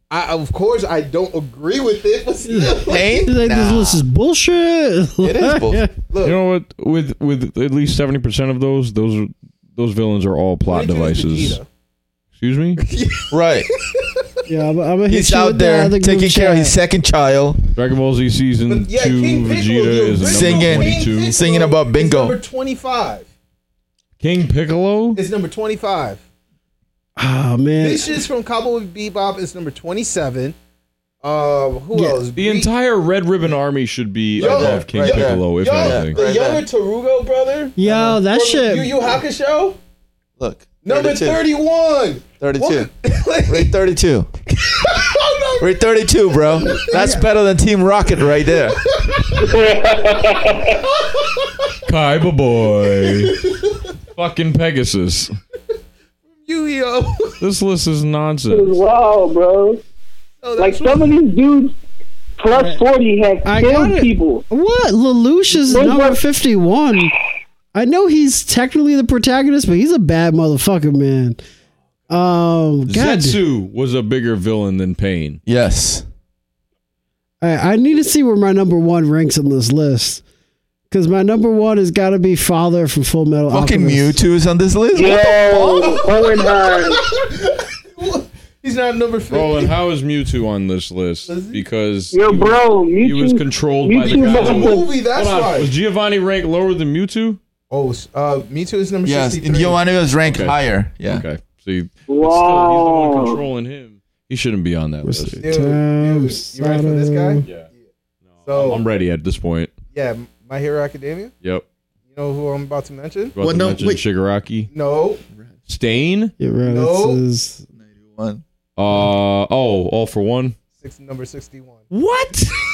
I, of course, I don't agree with it, but still, Pain. Like, This Nah. list is bullshit. It is bullshit. uh, You know what? With with at least seventy percent of those, those are- those villains are all plot devices. Vegeta. Excuse me. Right. yeah, I'm, I'm gonna hit He's you out with that there other taking group care of chat. his second child. Dragon Ball Z season But yeah, two. King Piccolo, Vegeta the is original a Singing. number King twenty-two. Piccolo Singing about is bingo. number twenty-five. King Piccolo. It's number twenty-five. Oh man, This is from Cowboy Bebop. It's number twenty-seven. Uh, who else? The entire Red Ribbon Army should be Yo, above King right there. Piccolo, if Yo, anything. the Right younger there. Tarugo brother. Uh-huh. yo, that from shit. Yu Yu Hakusho. Look. Number 32. thirty-one. Thirty-two. Like, Rate thirty-two. Oh, Rate thirty-two, bro. That's better than Team Rocket right there. Kaiba boy. Fucking Pegasus. Yu-Gi-Oh. This list is nonsense. Wow, bro. Oh, Like that's some of these dudes plus forty have I got killed it. people. What? Lelouch is Wait, number what? 51. I know he's technically the protagonist, but he's a bad motherfucker, man. Um, God, Zetsu was a bigger villain than Pain. Yes. I, I need to see where my number one ranks on this list. Because my number one has got to be Father from Full Metal Fucking Alchemist. Mewtwo's on this list. Yo, Owen Hart. He's not number fifty. Bro, and how is Mewtwo on this list? Because Yo, he- bro, he was Mewtwo. controlled by the Mewtwo guy. motherfucker. Hold movie. That's on, right. was Giovanni ranked lower than Mewtwo? Oh, s- uh, Me Too is number Yes. And 63. Giovanni was ranked Okay. higher. Yeah. Okay, see, still, he's the one Wow. controlling him. He shouldn't be on that list. Dude, Damn, dude, you ready for this guy? Yeah, So, I'm ready at this point. yeah, My Hero Academia. Yep. You know who I'm about to mention? About to no, mention wait. Shigaraki, No. Stain. Yeah, right. No. This is- One. Uh oh, all for one. Six, number 61. What?